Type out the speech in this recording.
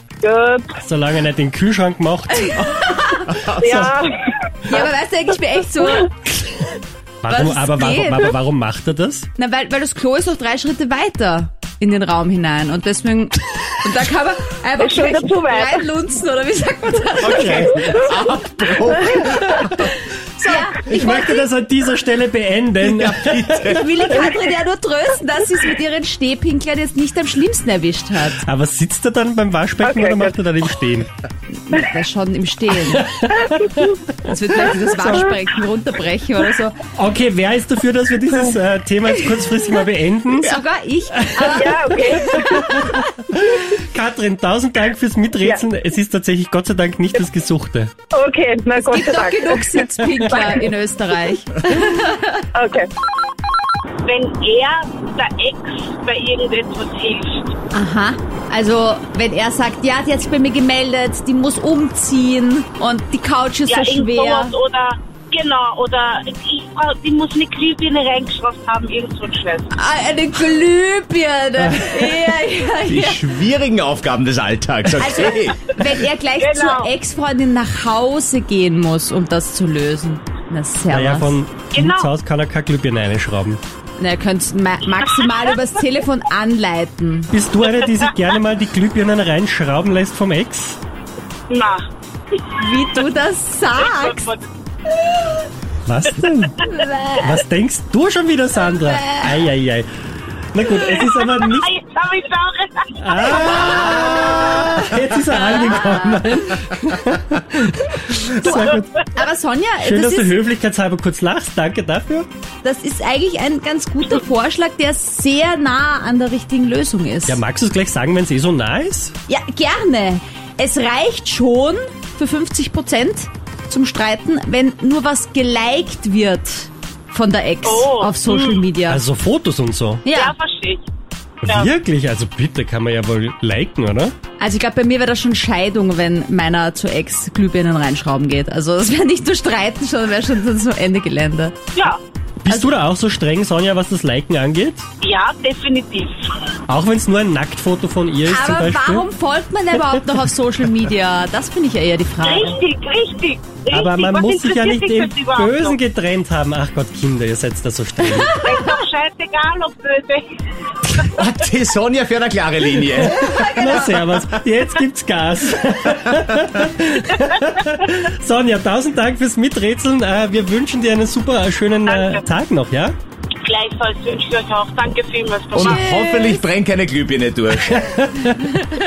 Gut, Solange er nicht den Kühlschrank macht. ja. Ja, aber weißt du, denke ich mir echt so... Warum, Was aber, geht? warum, aber warum macht er das? Na, weil, weil das Klo ist noch drei Schritte weiter in den Raum hinein und deswegen. Und da kann man einfach Schon schlecht dazu weiter. reinlunzen oder wie sagt man das? Okay. So, ja, ich, Ich wollte- möchte das an dieser Stelle beenden. ich will die Katrin ja nur trösten, dass sie es mit ihren Stehpinklern jetzt nicht am schlimmsten erwischt hat. Aber sitzt er dann beim Waschbecken Okay, oder macht er dann im Stehen? Weil schon im Stehen. Jetzt wird vielleicht das Waschbecken runterbrechen oder so. Okay, wer ist dafür, dass wir dieses äh, Thema jetzt kurzfristig mal beenden? Sogar ich. Aber Ja, okay. Katrin, tausend Dank fürs Miträtseln. Es ist tatsächlich Gott sei Dank nicht das Gesuchte. Okay, na Gott sei gibt doch Dank. genug Sitzpinkler in Österreich. Okay. wenn er der Ex bei irgendetwas hilft. Aha. Also, wenn er sagt, ja, die hat sich bei mir gemeldet, die muss umziehen und die Couch ist so irgend schwer. sowas oder genau, oder die, Frau- die muss eine Glühbirne reingeschlossen haben, irgend so ein Scheiß. Ah, Eine Glühbirne. Ah. ja, ja, Die ja. schwierigen Aufgaben des Alltags, Also, okay. wenn er gleich Genau. zur Ex-Freundin nach Hause gehen muss, um das zu lösen. Na, Naja, von servus. Genau. Nils Haus kann er keine Glühbirne einschrauben. Na, ihr könnt ma maximal übers Telefon anleiten. Bist du eine, die sich gerne mal die Glühbirnen reinschrauben lässt vom Ex? Na, Wie du das Ah, sagst. Was denn? Was denkst du schon wieder, Sandra? Eieiei. Ei, ei. Na gut, es ist aber Ah, nicht... jetzt habe ich auch. Ah, jetzt ist er angekommen. Sehr gut. Aber Sonja, Schön, das, dass du ist, höflichkeitshalber kurz lachst. Danke dafür. das ist eigentlich ein ganz guter Vorschlag, der sehr nah an der richtigen Lösung ist. Ja, magst du es gleich sagen, wenn es eh so nah ist? Ja, gerne. Es reicht schon für 50 Prozent zum Streiten, wenn nur was geliked wird von der Ex Oh, auf Social Media. Also Fotos und so. Ja, ja, verstehe ich. Ja. Wirklich? Also bitte, kann man ja wohl liken, oder? also ich glaube, bei mir wäre das schon Scheidung, wenn meiner zur Ex Glühbirnen reinschrauben geht. Also das wäre nicht nur Streiten, sondern wäre schon so Ende Gelände. Ja, Bist du da auch so streng, Sonja, was das Liken angeht? ja, definitiv. Auch wenn es nur ein Nacktfoto von ihr ist zum Aber Beispiel? warum folgt man denn überhaupt noch auf Social Media? Das finde ich ja eher die Frage. Richtig, richtig, richtig. Aber man Was muss sich ja interessiert nicht dich im das überhaupt Bösen noch? getrennt haben. Ach Gott, Kinder, ihr seid da so streng. Ist doch scheißegal, ob böse. Hat die Sonja für eine klare Linie. Na servus, jetzt gibt's Gas. Sonja, tausend Dank fürs Miträtseln. Äh, Wir wünschen dir einen super schönen äh, Danke. Tag noch, ja? Gleichfalls wünsche ich euch auch. Danke vielmals. Und Mama. hoffentlich brennt keine Glühbirne durch. Ja,